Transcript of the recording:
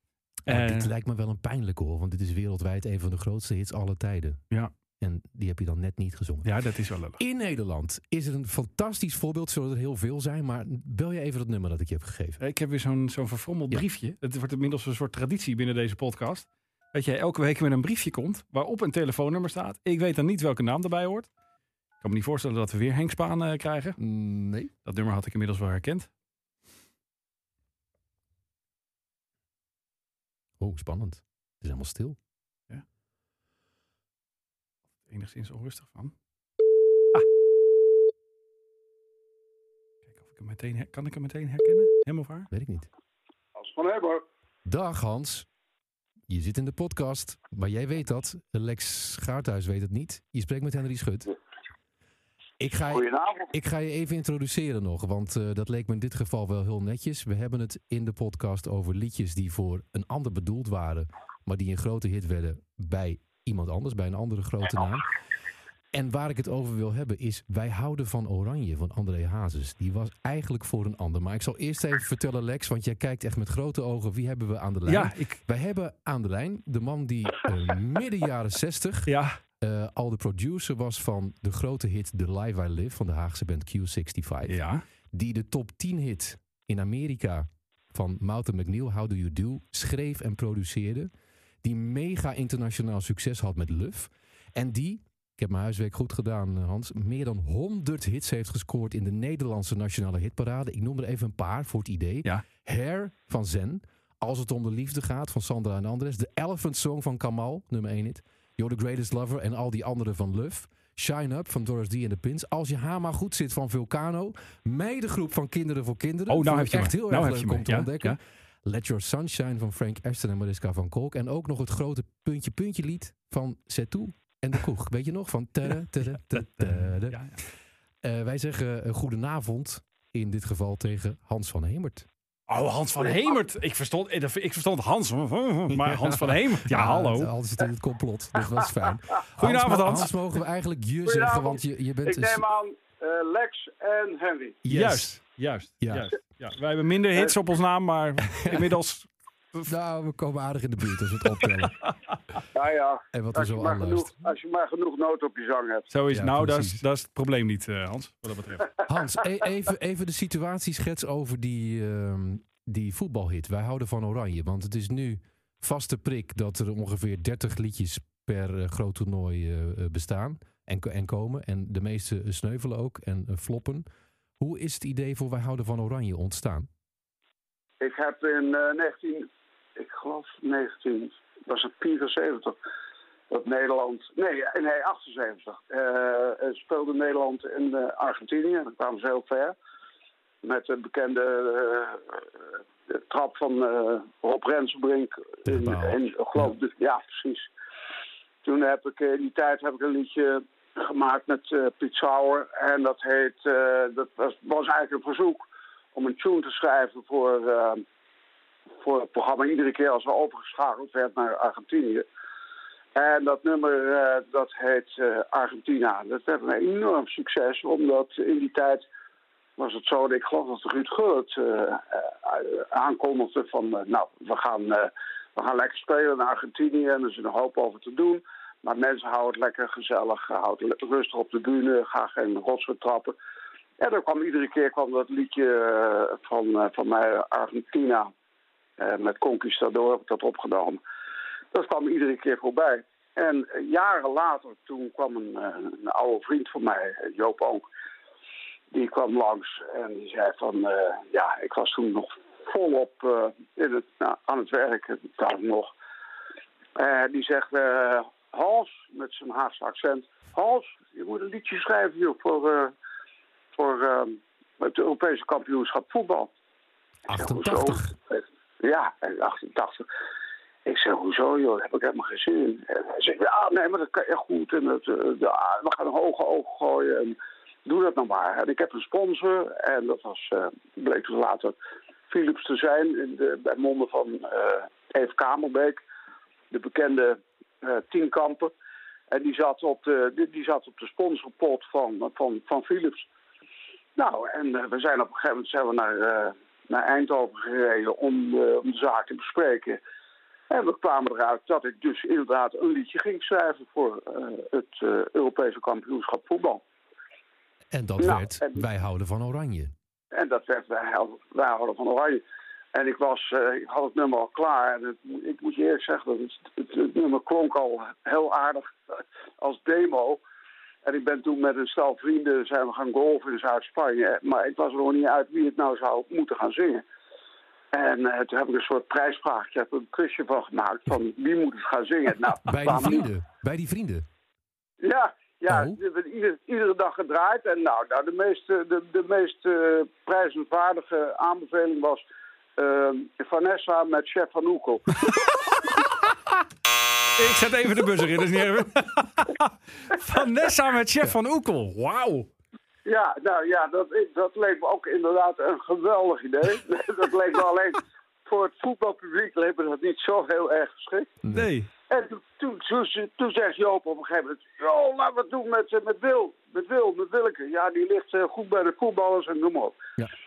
Ja, Eh, dit lijkt me wel een pijnlijk hoor, want dit is wereldwijd een van de grootste hits aller tijden. Ja. En die heb je dan net niet gezongen. Ja, dat is wel lullig. In Nederland is er een fantastisch voorbeeld, zullen er heel veel zijn, maar bel je even het nummer dat ik je heb gegeven. Ik heb weer zo'n zo'n verfrommeld Ja. briefje. Het wordt inmiddels een soort traditie binnen deze podcast. Dat jij elke week met een briefje komt waarop een telefoonnummer staat. Ik weet dan niet welke naam erbij hoort. Ik kan me niet voorstellen dat we weer Henk Spaan eh, krijgen. Nee. Dat nummer had ik inmiddels wel herkend. Oh, spannend. Het is helemaal stil. Enigszins onrustig van. Ah. Kijk of ik hem meteen her- kan ik hem meteen herkennen? Hem of haar? Weet ik niet. Als van hebben. Dag Hans. Je zit in de podcast, maar jij weet dat. Lex Gaarthuis weet het niet. Je spreekt met Henry Schut. Ik ga, je, ik ga je even introduceren nog, want eh, dat leek me in dit geval wel heel netjes. We hebben het in de podcast over liedjes die voor een ander bedoeld waren, maar die een grote hit werden bij iemand anders, bij een andere grote naam. En waar ik het over wil hebben is, wij houden van Oranje, van André Hazes. Die was eigenlijk voor een ander. Maar ik zal eerst even vertellen, Lex, want jij kijkt echt met grote ogen. Wie hebben we aan de lijn? Ja, ik, Wij hebben aan de lijn de man die eh, midden jaren 60 ja, eh, al de producer was van de grote hit The Live I Live van de Haagse band Q65. ja. Die de top 10 hit in Amerika van Mountain McNeil, How Do You Do, schreef en produceerde. Die mega internationaal succes had met Luf. En die, ik heb mijn huiswerk goed gedaan eh, Hans, meer dan 100 hits heeft gescoord in de Nederlandse nationale hitparade. Ik noem er even een paar voor het idee. Ja. Hair van Zen. Als het om de liefde gaat van Sandra en Andres. De Elephant Song van Kamal, nummer 1 hit. You're the Greatest Lover en al die andere van Luf. Shine Up van Doris D en de Pins. Als je haar maar goed zit van Vulcano. Meidengroep van Kinderen voor Kinderen. Oh, nou heb je echt me. heel Nou erg leuk om te Ja, ontdekken. ja. Let Your Sunshine van Frank Ashton en Mariska van Kolk. En ook nog het grote puntje puntje lied van Zetou en de Koeg. Weet je nog? Van tada, tada, tada. Ja, ja. Eh, wij zeggen een goedenavond in dit geval tegen Hans van Hemert. Oh, Hans van Hemert. Ik verstond, ik verstond Hans, maar Hans van Hemert. Ja, hallo. Hans zit in het complot, dus dat is fijn. Goedenavond, Hans. Hans mogen we eigenlijk je zeggen, want je, je bent... Ik neem aan eh, Lex en Henry. Yes. Juist, juist, Ja. juist. Ja, wij hebben minder hits op ons naam, maar inmiddels... Nou, we komen aardig in de buurt als we het optellen. Ja, ja. En wat er Als je, zo maar aan genoeg, als je maar genoeg noot op je zang hebt. Zo is Ja, het. Nou, dat is, dat is het probleem niet, eh, Hans, wat dat betreft. Hans, e- even, even de situatieschets over die, ehm, die voetbalhit. Wij houden van Oranje, want het is nu vaste prik dat er ongeveer 30 liedjes per eh, groot toernooi eh, bestaan en, en komen. En de meeste sneuvelen ook en floppen. Hoe is het idee voor Wij houden van Oranje ontstaan? Ik heb in eh, 19, ik geloof 19, was het 74, dat Nederland, nee, eh, nee 78, eh, eh, speelde Nederland in eh, Argentinië. Dan kwamen ze heel ver. Met de bekende trap van Rob Rensenbrink. In, in, geloof ik, ja, precies. Toen heb ik in die tijd heb ik een liedje gemaakt met eh Piet Sauer. En dat heet, eh, dat was, was eigenlijk een verzoek om een tune te schrijven voor, eh, voor het programma. Iedere keer als er overgeschakeld werd naar Argentinië. En dat nummer, dat heet Argentina. Dat werd een enorm succes, omdat in die tijd was het zo, dat ik geloof dat Ruud eh, aankondigde van, nou, we gaan, we gaan lekker spelen in Argentinië en er is een hoop over te doen. Maar mensen houden het lekker gezellig, houden rustig op de bühne, ga geen rotsen trappen. En dan kwam iedere keer kwam dat liedje eh, van, eh, van mij, Argentina, eh, met Conquistador, heb ik dat opgenomen. Dat kwam iedere keer voorbij. En jaren later, toen kwam een, een oude vriend van mij, Joop Oonk, die kwam langs en die zei van, ja, ik was toen nog volop eh, in het, nou, aan het werken, daar nog. Eh, die zegt, Hans, met zijn Haagse accent, Hans, je moet een liedje schrijven joh, voor, eh, voor eh, het Europese kampioenschap voetbal. Ik zeg, 88. hoezo? Ja, en 88. Ik zeg, hoezo joh, heb ik helemaal geen zin in. En hij zegt, ja, nee, maar dat kan echt goed. En dat, eh, ja, we gaan een hoge oog gooien. En doe dat nou maar. En ik heb een sponsor. En dat was, bleek dus later Philips te zijn. In de, bij monden van Eve Kamerbeek. De bekende eh tienkamper. En die zat op de, die, zat op de sponsorpot van, van, van Philips. Nou, en eh, we zijn op een gegeven moment zijn we naar, eh, naar Eindhoven gereden om, om de zaak te bespreken. En we kwamen eruit dat ik dus inderdaad een liedje ging schrijven voor het Europese kampioenschap voetbal. En dat Nou, werd en- Wij houden van Oranje. En dat werd wij, wij houden van Oranje. En ik, was, eh, ik had het nummer al klaar. En het, ik moet je eerlijk zeggen, dat het, het, het nummer klonk al heel aardig als demo. En ik ben toen met een stel vrienden zijn we gaan golfen in Zuid-Spanje. Maar ik was er nog niet uit wie het nou zou moeten gaan zingen. En eh, toen heb ik een soort prijsvraagje, heb een quizje van gemaakt van wie moet het gaan zingen. Nou, Bij die vrienden. Bij die vrienden. ja, ja Oh. er werd ieder, iedere dag gedraaid. En nou, nou de meest, de, de meest eh, prijzenswaardige aanbeveling was eh, Vanessa met Chef van Oekel. Ik zet even de buzzer in, dat is niet even. Vanessa met chef van Oekel. Wauw. ja, nou ja, dat, dat leek me ook inderdaad een geweldig idee. dat leek me alleen voor het voetbalpubliek leek me dat niet zo heel erg geschikt. Nee. En toen, toen, toen, toen zegt Joop op een gegeven moment... joh, laten we het doen met, eh, met Wil. Met Wil, met Willeke. Ja, die ligt eh, goed bij de voetballers en noem maar op. Ja.